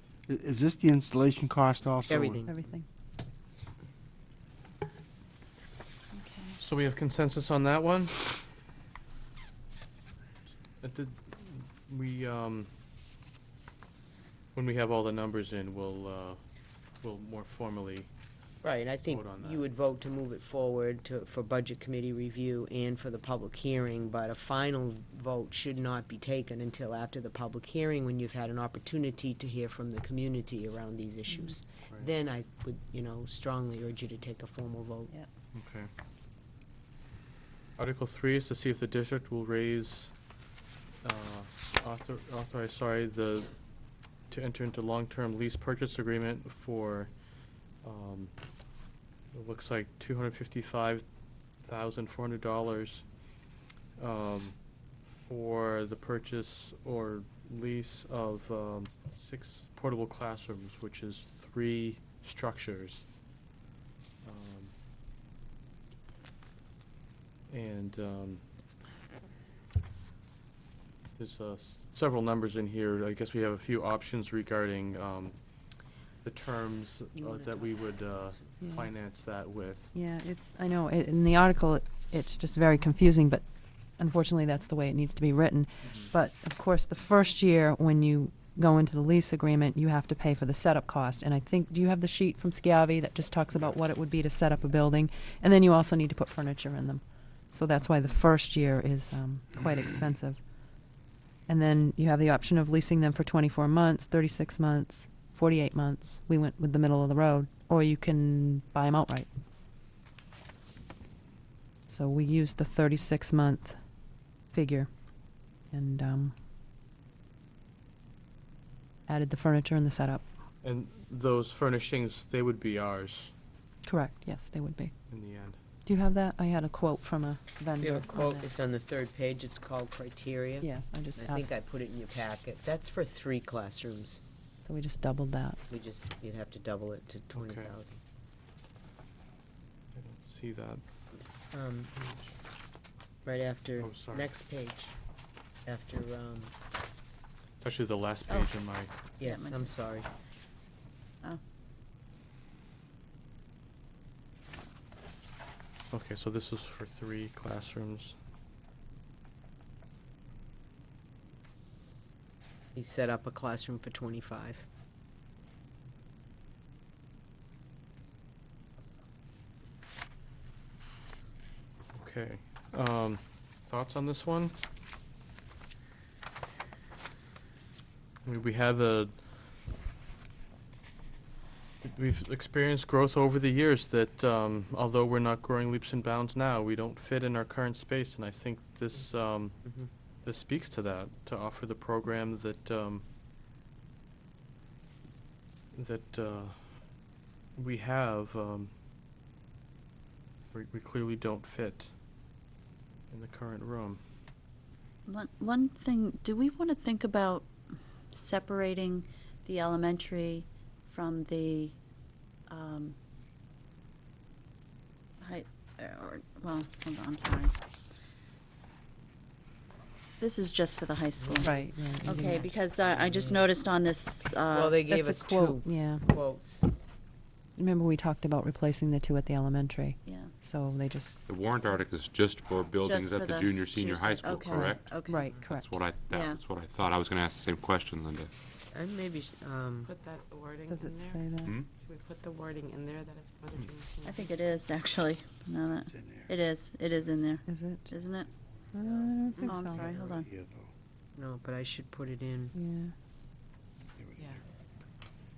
I- Is this the installation cost also? everything. everything. So we have consensus on that one? That did, we, um, when we have all the numbers in, we'll, uh, we'll more formally, Right, I think Vote on you that. would vote to move it forward to, for budget committee review and for the public hearing, but a final vote should not be taken until after the public hearing, when you've had an opportunity to hear from the community around these Mm-hmm. issues. Right. Then I would, you know, strongly urge you to take a formal vote. okay. Article three is to see if the district will raise, uh, author, authorize, sorry, the, to enter into long-term lease purchase agreement for, um, it looks like two hundred fifty-five thousand four hundred dollars um, for the purchase or lease of um, six portable classrooms, which is three structures. Um, And um, there's uh, s- several numbers in here. I guess we have a few options regarding um, the terms You uh, wanna that talk we would uh, Yeah. finance that with. Yeah, it's, I know, i- in the article, it- it's just very confusing, but unfortunately, that's the way it needs to be written. But of course, the first year, when you go into the lease agreement, you have to pay for the setup cost. And I think, do you have the sheet from Schiavi that just talks about what it would be to set up a building? And then you also need to put furniture in them. So that's why the first year is um, quite expensive. And then you have the option of leasing them for 24 months, 36 months, 48 months. We went with the middle of the road. Or you can buy them outright. So we used the 36 month figure and um, added the furniture and the setup. And those furnishings, they would be ours Correct, yes, they would be. in the end. Do you have that? I had a quote from a vendor. We have a on quote, that. it's on the third page, it's called criteria. Yeah, I just I asked, think I put it in your packet. That's for three classrooms. so we just doubled that. We just, you'd have to double it to twenty thousand. I don't see that. Um, right after, Oh, sorry. next page, after, um, It's actually the last Oh. page in my, yes, mine I'm too. sorry. okay, so this is for three classrooms. He set up a classroom for twenty-five. Okay. Um, thoughts on this one? We- We have a, we've experienced growth over the years that, um, although we're not growing leaps and bounds now, we don't fit in our current space, and I think this, um, Mhm. this speaks to that, to offer the program that, um, that, uh, we have, um, we, we clearly don't fit in the current room. One, one thing, do we want to think about separating the elementary from the, um, high, uh, or, well, hold on, I'm sorry. This is just for the high school. Right, yeah. you do Okay, that. because I, I just noticed on this, uh. Well, they gave That's a us two quote, Yeah, quotes. remember we talked about replacing the two at the elementary, Yeah. so they just, The warrant article is just for buildings just for at the the junior, senior high junior- school, okay, correct? Okay. right, correct. That's what I, Yeah. that's what I thought. I was gonna ask the same question, Linda. And maybe, um, Put that wording in there? Does it say that? Hmm? Should we put the wording in there that it's for Mm. the junior senior? I think it is, actually, now that, It's in there. it is, it is in there, Is it? isn't it? I don't think Oh, I'm so. sorry, hold on. Yeah, though. no, but I should put it in. Yeah. Yeah.